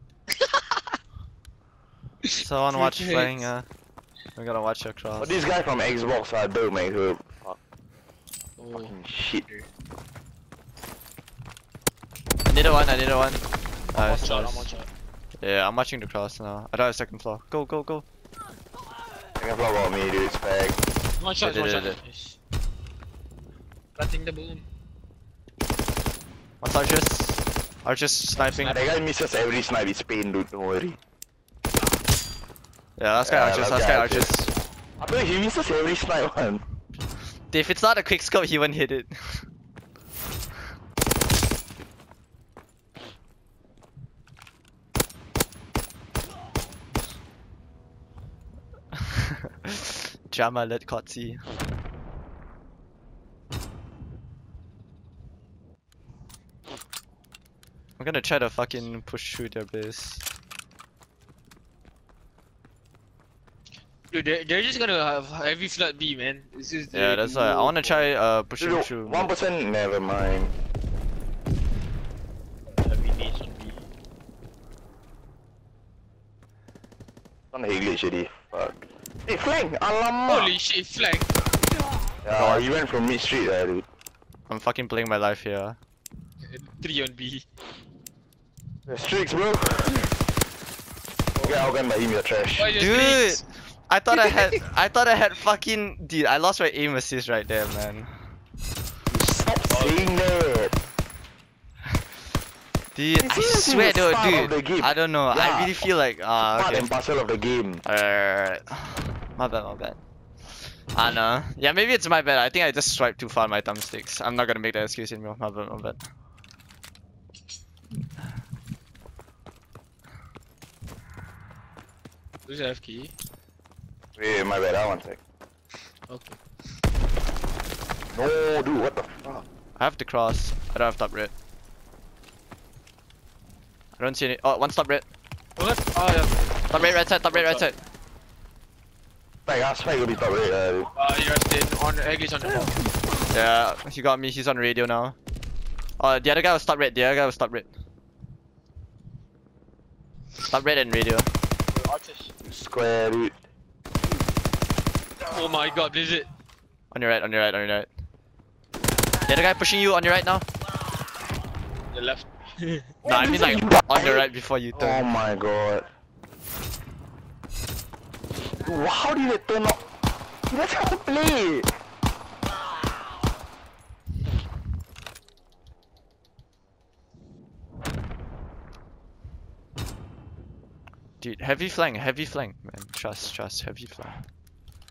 Someone watch Cricket. flying, uh. We gotta watch your cross. But this guy from Xbox, I do make her Oh. fucking shit. I need a one, I need a one. I'm Nice, on shot, I'm nice. on shot. Yeah, I'm watching the cross now. I don't have second floor. Go, go, go. Second floor got me, dude, spag. One shot, I one did, I shot. did. Nice. Planting the boom. What's Archers? just sniping. That guy misses every snipe, it's pain, dude, don't worry. Yeah, last guy Yeah, Archers, last guy Archers. I thought he misses every snipe, man. If it's not a quick scope, he won't hit it. Jama let Kotzi. I'm gonna try to fucking push through their base. Dude, they're, they're just gonna have heavy flood B, man. This is Yeah, that's why I wanna try uh pushing Dude, through. one percent, never mind. Heavy nades on B. On the glitch already. Fuck. Hey, flank! Alamak! Holy shit, flank. Yeah, he went from mid street, uh, dude. I'm fucking playing my life here. Three on B. The streaks, bro. Get outgunned by him, you're trash. Why the Dude, streaks? I thought I had, I thought I had fucking, dude, I lost my aim assist right there, man. Stop saying that! Dude, I swear the though, dude. I don't know, I really feel like, ah, Part okay. and parcel of the game. Alright, my bad, my bad. I know. Yeah, maybe it's my bad. I think I just swiped too far on my thumbsticks. I'm not gonna make that excuse anymore. My bad, my bad. Who's the F key? Wait, my bad, I one sec. Okay. No, dude, what the fuck? I have to cross. I don't have top red. I don't see any. Oh, one stop red. What? Oh, yeah. Top red, right side. Top red, right side. Like, I spike will be top right, uh. Uh, you're staying on Eggly's on the phone. Yeah, he got me. He's on radio now. Oh, the other guy was top red. The other guy was top red. Top red and radio. Archers. Square, root. Oh my god, Blizzard. On your right, on your right, on your right. The other guy pushing you on your right now. The left. No, I mean like on your right before you turn. Oh my god. How did it turn out? Dude, That's how to play! Dude, heavy flank, heavy flank, man. Trust, trust, heavy flank.